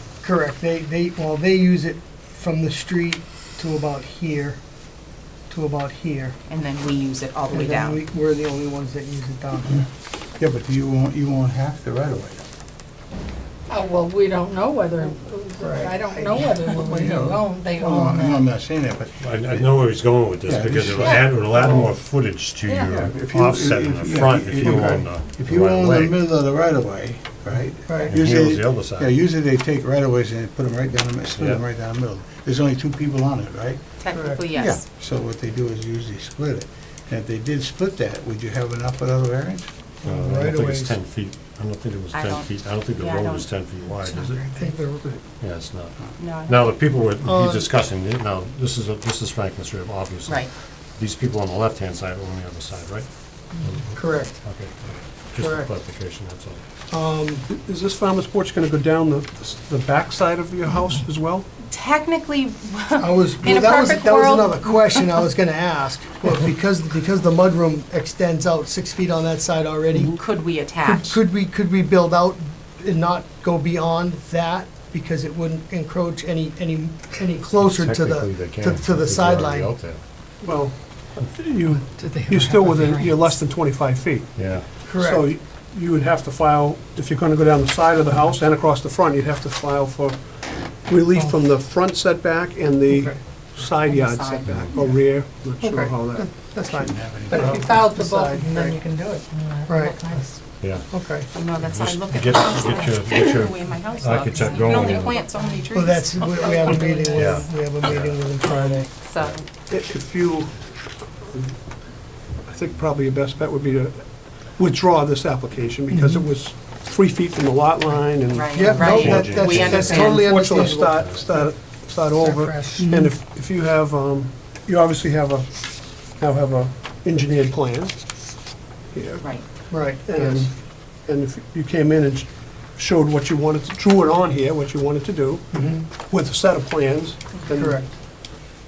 correct, they, they, well, they use it from the street to about here, to about here. and then we use it all the way And then down. we- We're the only ones that use it down here. Yeah, but you own, you own half the right away. Oh, well, we don't know whether, I don't know whether we Yeah. own, they Well, own I'm that. not saying that, but I, I know where he's going with Yeah, this, because it'll yeah. add, it'll add more footage to Yeah. Yeah, if your you- offset in if- the yeah, front if you okay. own the if the you right own way. the middle of the right of way, right? Right. And usually- here's the other Yeah, side. usually they take right of ways and they put them right down, the mi- split them Yeah. right down the middle. There's only two people on it, right? Technically, Yeah. yes. So what they do is usually split it. And if they did split that, would you have enough with other variance? Uh, I don't think it's Right-of-ways. ten feet, I don't think it was I ten don't- feet, I don't think the yeah, I road don't- was ten feet wide, It's not is it? very I think they're- Yeah, it's not. big. No, I- Now, the people with, he's Uh, discussing, it now, this is, a- this is Franklin Street, obviously. right. These people on the left-hand side own the other side, right? Correct. Okay, just for Correct. clarification, that's all. Is this farmer's porch going to go down the, the backside of your house as well? Technically, I was, In well, a that was, perfect that was world- another question I was gonna ask. But because, because the mudroom extends out six feet on that side already, could we could, attach? could we, could we build out and not go beyond that? Because it wouldn't encroach any, any, any closer to Technically, the, they can, to- to the because they're already sideline. out there. Well, you, you're still within, you're less than 25 feet. Yeah. So Correct, you- you would have to file, if you're going to go down the side of the house and across the front, you'd have to file for relief from the front setback and the side yard Side. setback, or rear, not sure Okay. how that. that's fine, Didn't have any But if you problem. filed for both of them, then you can do it. Right. Yeah. okay. No, that's how I look at Get- the house. get your- That's get your the way my house looks. You architect can only going. plant so many trees. Well, that's, we we have a meeting Yeah. with, we have a meeting with them Friday. So, I- If you, I think probably your best bet would be to withdraw this application, because it was three feet from the lot line and. right, Yeah, no, that- right. Changing. that's, We that's totally understand. Unfortunately, understandable. start, start, start over. And if, if you have, um, you obviously have a, now have a engineered plan here. Right. Right, And, yes. and if you came in and showed what you wanted, to drew it on here, what you wanted to do Mhm. with a set of plans, then Correct,